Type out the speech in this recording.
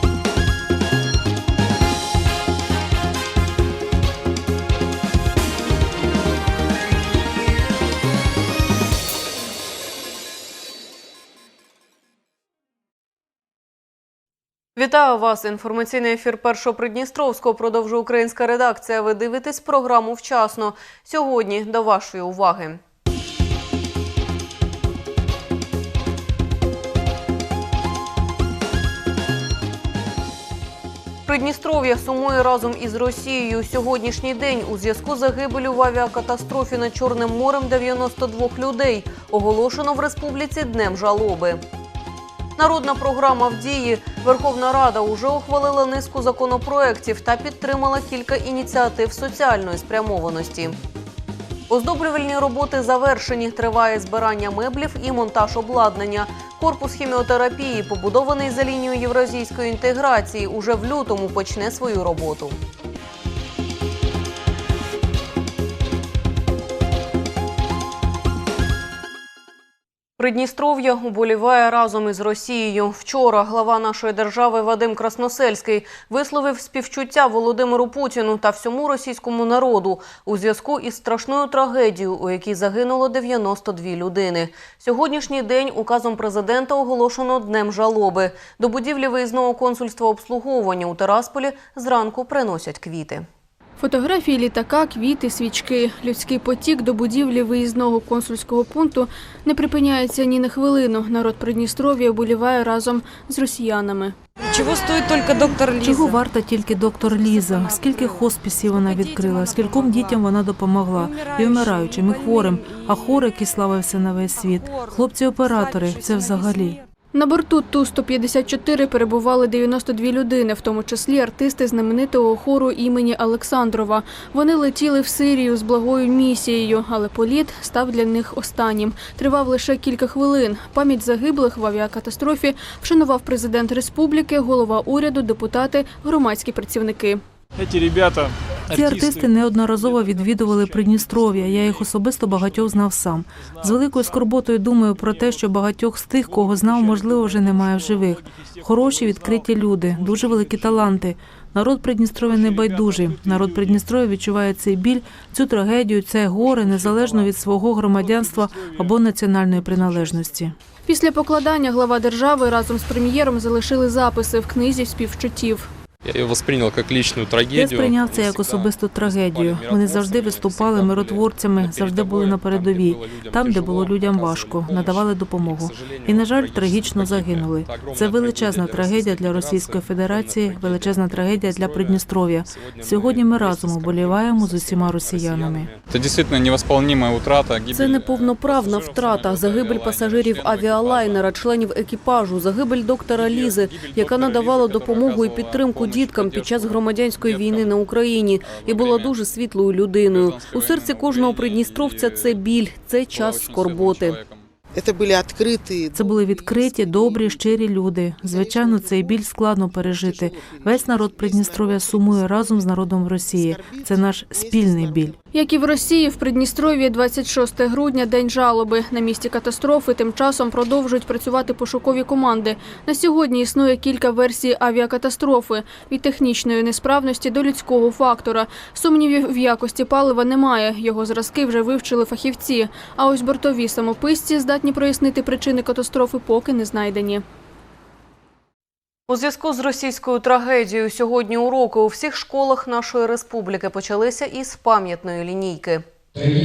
Вітаю вас. Інформаційний ефір Першого Придністровського продовжує українська редакція. Ви дивитесь програму вчасно. Сьогодні до вашої уваги. Придністров'я сумує разом із Росією. Сьогоднішній день у зв'язку з загибелю в авіакатастрофі над Чорним морем 92 людей оголошено в республіці днем жалоби. Народна програма в дії Верховна Рада уже ухвалила низку законопроєктів та підтримала кілька ініціатив соціальної спрямованості. Оздоблювальні роботи завершені. Триває збирання меблів і монтаж обладнання. Корпус хіміотерапії, побудований за лінією євразійської інтеграції, уже в лютому почне свою роботу. Придністров'я уболіває разом із Росією. Вчора глава нашої держави Вадим Красносельський висловив співчуття Володимиру Путіну та всьому російському народу у зв'язку із страшною трагедією, у якій загинуло 92 людини. Сьогоднішній день указом президента оголошено днем жалоби. До будівлі виїзного консульства обслуговування у Тарасполі зранку приносять квіти. Фотографії літака, квіти, свічки. Людський потік до будівлі виїзного консульського пункту не припиняється ні на хвилину. Народ Придністров'я оболіває разом з росіянами. Чого стоїть тільки доктор Ліза? Чого варта тільки доктор Ліза? Скільки хоспісів вона відкрила, скільком дітям вона допомогла, і вмираючим, і хворим, а хор, який славився на весь світ. Хлопці-оператори, це взагалі. На борту Ту-154 перебували 92 людини, в тому числі артисти знаменитого хору імені Олександрова. Вони летіли в Сирію з благою місією, але політ став для них останнім. Тривав лише кілька хвилин. Пам'ять загиблих в авіакатастрофі вшанував президент республіки, голова уряду, депутати, громадські працівники. Эти ребята, Ці артисти неодноразово відвідували Придністров'я. Я їх особисто багатьох знав сам. З великою скорботою думаю про те, що багатьох з тих, кого знав, можливо, вже немає в живих. Хороші, відкриті люди, дуже великі таланти. Народ Придністров'я не байдужий. Народ Придністров'я відчуває цей біль, цю трагедію, це горе незалежно від свого громадянства або національної приналежності. Після покладання глава держави разом з прем'єром залишили записи в книзі співчуттів. Я ее воспринял как личную трагедию. Я сприйняв це як особисту трагедію. Вони завжди виступали миротворцями, завжди були на передовій, там, де було людям важко, надавали допомогу. І, на жаль, трагічно загинули. Це величезна трагедія для Російської Федерації, величезна трагедія для Придністров'я. Сьогодні ми разом оболіваємо з усіма росіянами. Это действительно невосполнимая утрата. Це неповноправна втрата, загибель пасажирів авіалайнера, членів екіпажу, загибель доктора Лізи, яка надавала допомогу і підтримку діткам під час громадянської війни на Україні і була дуже світлою людиною. У серці кожного придністровця це біль, це час скорботи. Це були відкриті, добрі, щирі люди. Звичайно, цей біль складно пережити. Весь народ Придністров'я сумує разом з народом Росії. Це наш спільний біль. Як і в Росії, в Придністров'ї 26 грудня день жалоби. На місці катастрофи тим часом продовжують працювати пошукові команди. На сьогодні існує кілька версій авіакатастрофи від технічної несправності до людського фактора. Сумнівів в якості палива немає. Його зразки вже вивчили фахівці. А ось бортові самописці здатні прояснити причини катастрофи поки не знайдені. У зв'язку з російською трагедією сьогодні уроки у всіх школах нашої республіки почалися із пам'ятної лінійки.